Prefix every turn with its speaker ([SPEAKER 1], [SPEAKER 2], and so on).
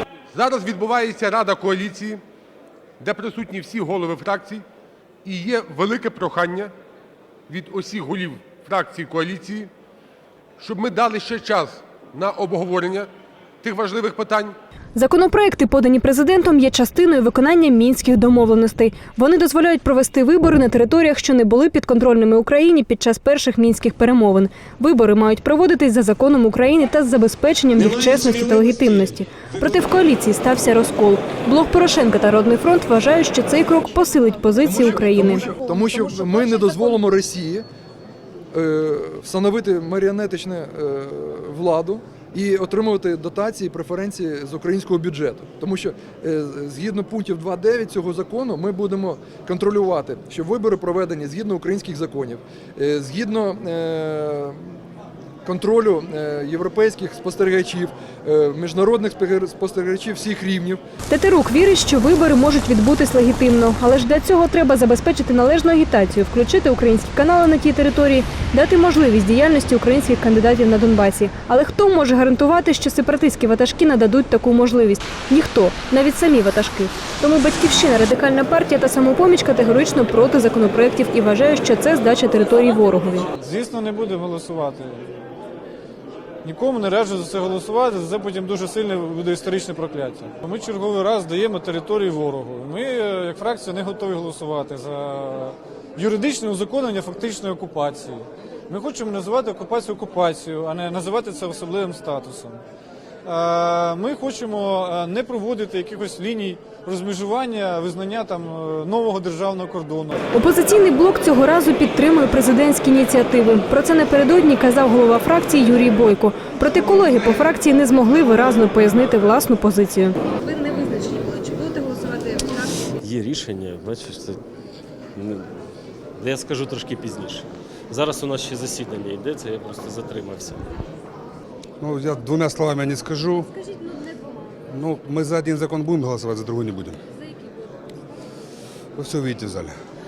[SPEAKER 1] Зараз відбувається Рада коаліції, де присутні всі голови фракцій, і є велике прохання від усіх голів фракцій коаліції, щоб ми дали ще час на обговорення тих важливих питань.
[SPEAKER 2] Законопроекти, подані президентом, є частиною виконання мінських домовленостей. Вони дозволяють провести вибори на територіях, що не були підконтрольними Україні під час перших мінських перемовин. Вибори мають проводитись за законом України та з забезпеченням їх чесності та легітимності. Проте в коаліції стався розкол. Блок Порошенка та Народний фронт вважають, що цей крок посилить позиції України.
[SPEAKER 3] Тому що ми не дозволимо Росії е, встановити маріонетичну е, владу і отримувати дотації, преференції з українського бюджету. Тому що е, згідно пунктів 2.9 цього закону ми будемо контролювати, що вибори проведені згідно українських законів, е, згідно е, контролю е, європейських спостерігачів, е, міжнародних спостерігачів- спостерігачів всіх рівнів.
[SPEAKER 2] Тетерук вірить, що вибори можуть відбутись легітимно, але ж для цього треба забезпечити належну агітацію, включити українські канали на тій території, дати можливість діяльності українських кандидатів на Донбасі. Але хто може гарантувати, що сепаратистські ватажки нададуть таку можливість? Ніхто, навіть самі ватажки. Тому батьківщина, радикальна партія та самопоміч категорично проти законопроєктів і вважає, що це здача території ворогові.
[SPEAKER 4] Звісно, не буде голосувати. Нікому не раджу за це голосувати, за це потім дуже сильне буде історичне прокляття. Ми черговий раз даємо територію ворогу. Ми, е, як фракція, не готові голосувати за юридичне узаконення фактичної окупації. Ми хочемо називати окупацію окупацією, а не називати це особливим статусом. Е, Ми хочемо е, не проводити якихось ліній розмежування, визнання там е, нового державного кордону.
[SPEAKER 2] Опозиційний блок цього разу підтримує президентські ініціативи. Про це напередодні казав голова фракції Юрій Бойко. Проте колеги по фракції не змогли виразно пояснити власну позицію. Ви не визначені були. Чи будете голосувати
[SPEAKER 5] Є рішення, бачиш, це я скажу трошки пізніше. Зараз у нас ще засідання йде, це я просто затримався.
[SPEAKER 6] Ну, я двумя словами не скажу. Скажіть, ну не двома. Ну, ми за один закон будемо голосувати, за другий не будемо. За Ви все бачите в залі.